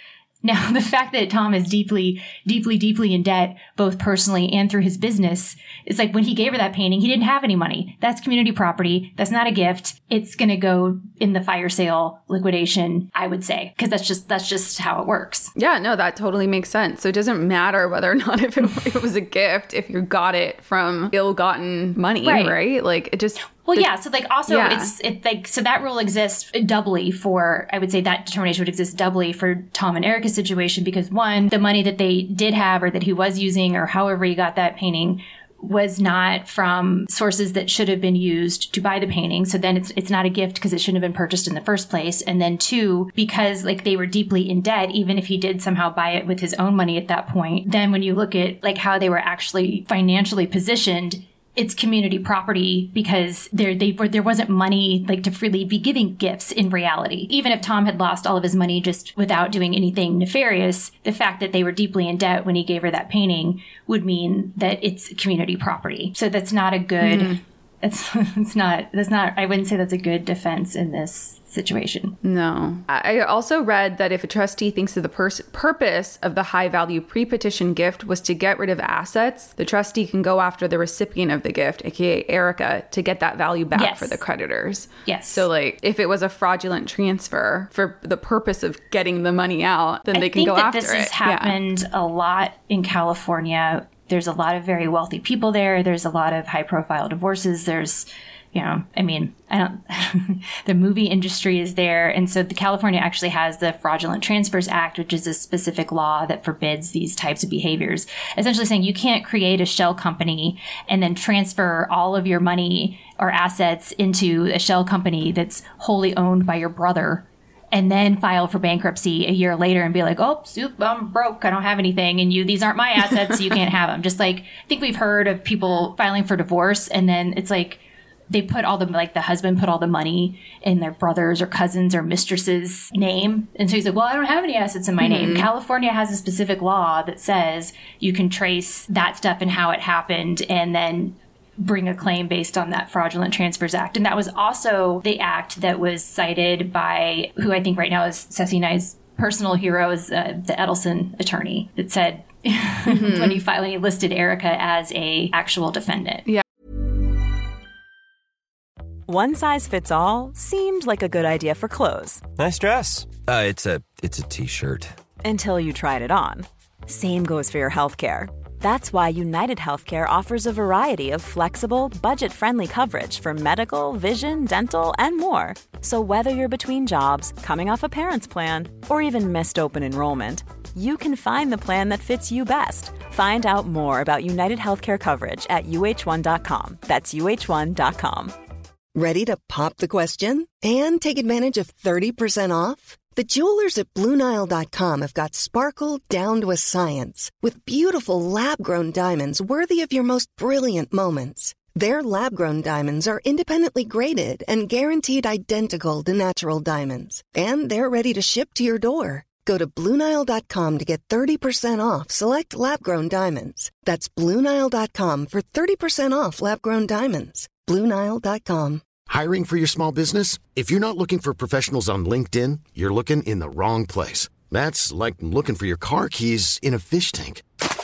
Now, the fact that Tom is deeply, deeply, deeply in debt, both personally and through his business, is like when he gave her that painting, he didn't have any money. That's community property. That's not a gift. It's going to go in the fire sale liquidation, I would say, because that's just, that's just how it works. Yeah, no, that totally makes sense. So it doesn't matter whether or not if it, it was a gift, if you got it from ill-gotten money, right? right? Like it just well, the, yeah. So like also yeah. it's it like so that rule exists doubly for I would say that determination would exist doubly for Tom and Erika's situation because one, the money that they did have or that he was using or however he got that painting was not from sources that should have been used to buy the painting. So then it's it's not a gift because it shouldn't have been purchased in the first place. And then two, because like they were deeply in debt, even if he did somehow buy it with his own money at that point, then when you look at like how they were actually financially positioned, it's community property because there they were there wasn't money like to freely be giving gifts in reality. Even if Tom had lost all of his money just without doing anything nefarious, the fact that they were deeply in debt when he gave her that painting would mean that it's community property. So that's not a good mm it's it's not that's not I wouldn't say that's a good defense in this situation. No. I also read that if a trustee thinks that the pers- purpose of the high value pre petition gift was to get rid of assets, the trustee can go after the recipient of the gift, aka Erika, to get that value back Yes. for the creditors. Yes. So, like, if it was a fraudulent transfer for the purpose of getting the money out, then they I can think go after this it. has happened a lot in California. There's a lot of very wealthy people there. There's a lot of high profile divorces. There's, you know, I mean, I don't, the movie industry is there. And so the California actually has the Fraudulent Transfers Act, which is a specific law that forbids these types of behaviors. Essentially saying you can't create a shell company and then transfer all of your money or assets into a shell company that's wholly owned by your brother and then file for bankruptcy a year later and be like, "Oh, soup, I'm broke. I don't have anything, and you these aren't my assets. so you can't have them." Just like I think we've heard of people filing for divorce, and then it's like they put all the like the husband put all the money in their brothers or cousins or mistress's name, and so he's like, "Well, I don't have any assets in my name." Mm-hmm. California has a specific law that says you can trace that stuff and how it happened, and then bring a claim based on that fraudulent transfers act and that was also the act that was cited by who i think right now is Ceci Nye's personal hero is uh, the edelson attorney that said when he finally listed erika as a actual defendant Yeah. One size fits all seemed like a good idea for clothes Nice dress. Uh, it's a it's a t-shirt. until you tried it on. Same goes for your healthcare. That's why United Healthcare offers a variety of flexible, budget friendly coverage for medical, vision, dental, and more. So, whether you're between jobs, coming off a parent's plan, or even missed open enrollment, you can find the plan that fits you best. Find out more about United Healthcare coverage at uh1.com. That's uh1.com. Ready to pop the question and take advantage of 30% off? The jewelers at BlueNile.com have got sparkle down to a science with beautiful lab grown diamonds worthy of your most brilliant moments. Their lab grown diamonds are independently graded and guaranteed identical to natural diamonds, and they're ready to ship to your door. Go to BlueNile.com to get 30% off select lab grown diamonds. That's BlueNile.com for 30% off lab grown diamonds. BlueNile.com. Hiring for your small business? If you're not looking for professionals on LinkedIn, you're looking in the wrong place. That's like looking for your car keys in a fish tank.